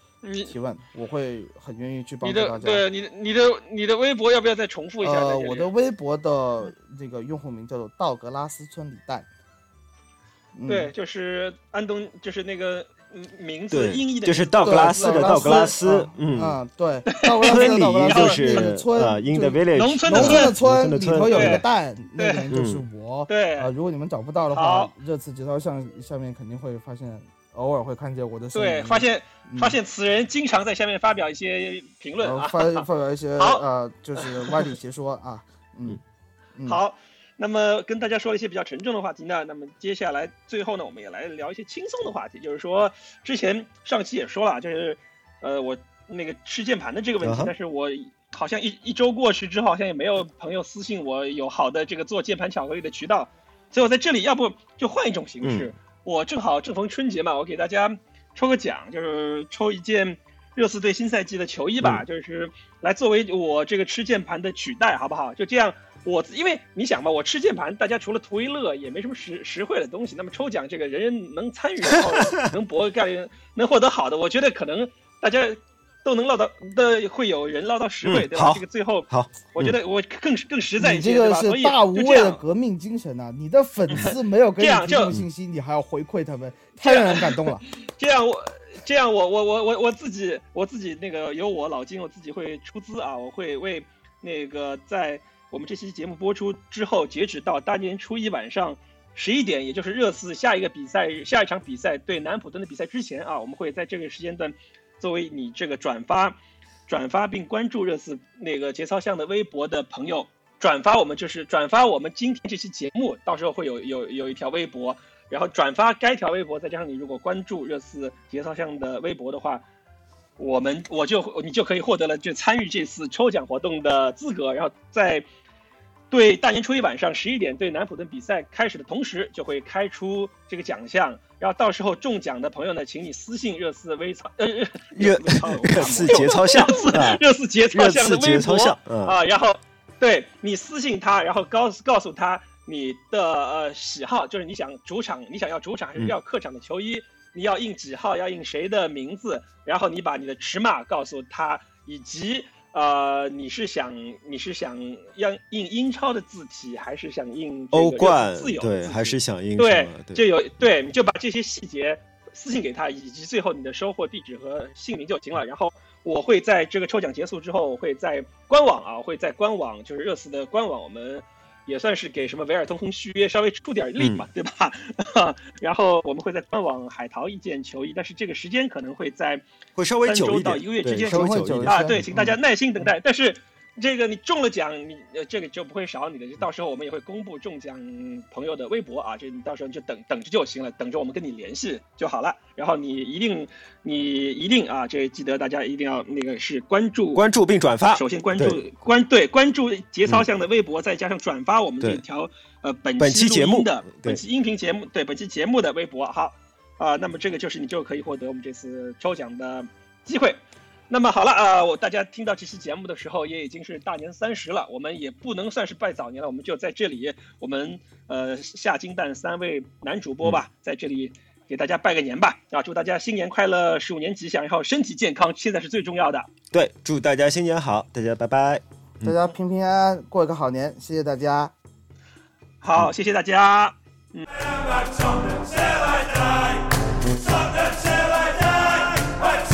提问，我会很愿意去帮助大家。对，你的你的你的微博要不要再重复一下？呃，我的微博的这个用户名叫做道格拉斯村李诞。对，就是安东，就是那个名字音译的，就是道格拉斯的道格拉斯。嗯，对，道格拉斯的道格拉斯就是村，in the village，农村的村里头有一个蛋，那个人就是我。对。啊，如果你们找不到的话，热刺节操上下面肯定会发现。偶尔会看见我的对，发现发现此人经常在下面发表一些评论啊，发发表一些啊，就是歪理邪说啊，嗯，好，那么跟大家说了一些比较沉重的话题呢，那么接下来最后呢，我们也来聊一些轻松的话题，就是说之前上期也说了，就是呃我那个吃键盘的这个问题，但是我好像一一周过去之后，好像也没有朋友私信我有好的这个做键盘巧克力的渠道，所以我在这里要不就换一种形式。我正好正逢春节嘛，我给大家抽个奖，就是抽一件热刺队新赛季的球衣吧，就是来作为我这个吃键盘的取代，好不好？就这样，我因为你想吧，我吃键盘，大家除了图一乐，也没什么实实惠的东西。那么抽奖，这个人人能参与，然后 能博概率，能获得好的，我觉得可能大家。都能捞到的，会有人捞到实惠，对吧？这个最后，好，我觉得我更更实在一些，对吧？这个是大无畏的革命精神呐！你的粉 丝没有给你提供信息，你还要回馈他们，太让人感动了。这样我，这样我，我，我，我，我自己，我自己那个有我老金，我自己会出资啊，我会为那个在我们这期节目播出之后，截止到大年初一晚上十一点，也就是热刺下一个比赛下一场比赛对南普敦的比赛之前啊，我们会在这个时间段。作为你这个转发、转发并关注热刺那个节操巷的微博的朋友，转发我们就是转发我们今天这期节目，到时候会有有有一条微博，然后转发该条微博，再加上你如果关注热刺节操巷的微博的话，我们我就你就可以获得了就参与这次抽奖活动的资格，然后在对大年初一晚上十一点，对南普顿比赛开始的同时，就会开出这个奖项。然后到时候中奖的朋友呢，请你私信热刺微操呃热热刺节操项热刺节操项的微博啊，然后对你私信他，然后告诉告诉他你的呃喜好，就是你想主场，你想要主场还是要客场的球衣，你要印几号，要印谁的名字，然后你把你的尺码告诉他，以及。呃，你是想你是想要印英超的字体，还是想印欧冠自由？对，还是想印对，就有对，你就把这些细节私信给他，以及最后你的收货地址和姓名就行了。然后我会在这个抽奖结束之后，我会在官网啊，会在官网就是热刺的官网，我们。也算是给什么维尔通红续约稍微出点力嘛，对吧？然后我们会在官网海淘一件球衣，但是这个时间可能会在会稍微久一到一个月之间，稍微久一点啊。对，请大家耐心等待。但是。这个你中了奖，你呃这个就不会少你的。就到时候我们也会公布中奖朋友的微博啊，这你到时候就等等着就行了，等着我们跟你联系就好了。然后你一定你一定啊，这记得大家一定要那个是关注关注并转发。首先关注关对关注节操项的微博，再加上转发我们这条呃本期节目的本期音频节目对本期节目的微博。好啊，那么这个就是你就可以获得我们这次抽奖的机会。那么好了啊，我大家听到这期节目的时候，也已经是大年三十了。我们也不能算是拜早年了，我们就在这里，我们呃下金蛋三位男主播吧，在这里给大家拜个年吧啊！祝大家新年快乐，鼠年吉祥，然后身体健康，现在是最重要的。对，祝大家新年好，大家拜拜，大家平平安安过一个好年，谢谢大家。好，谢谢大家。嗯。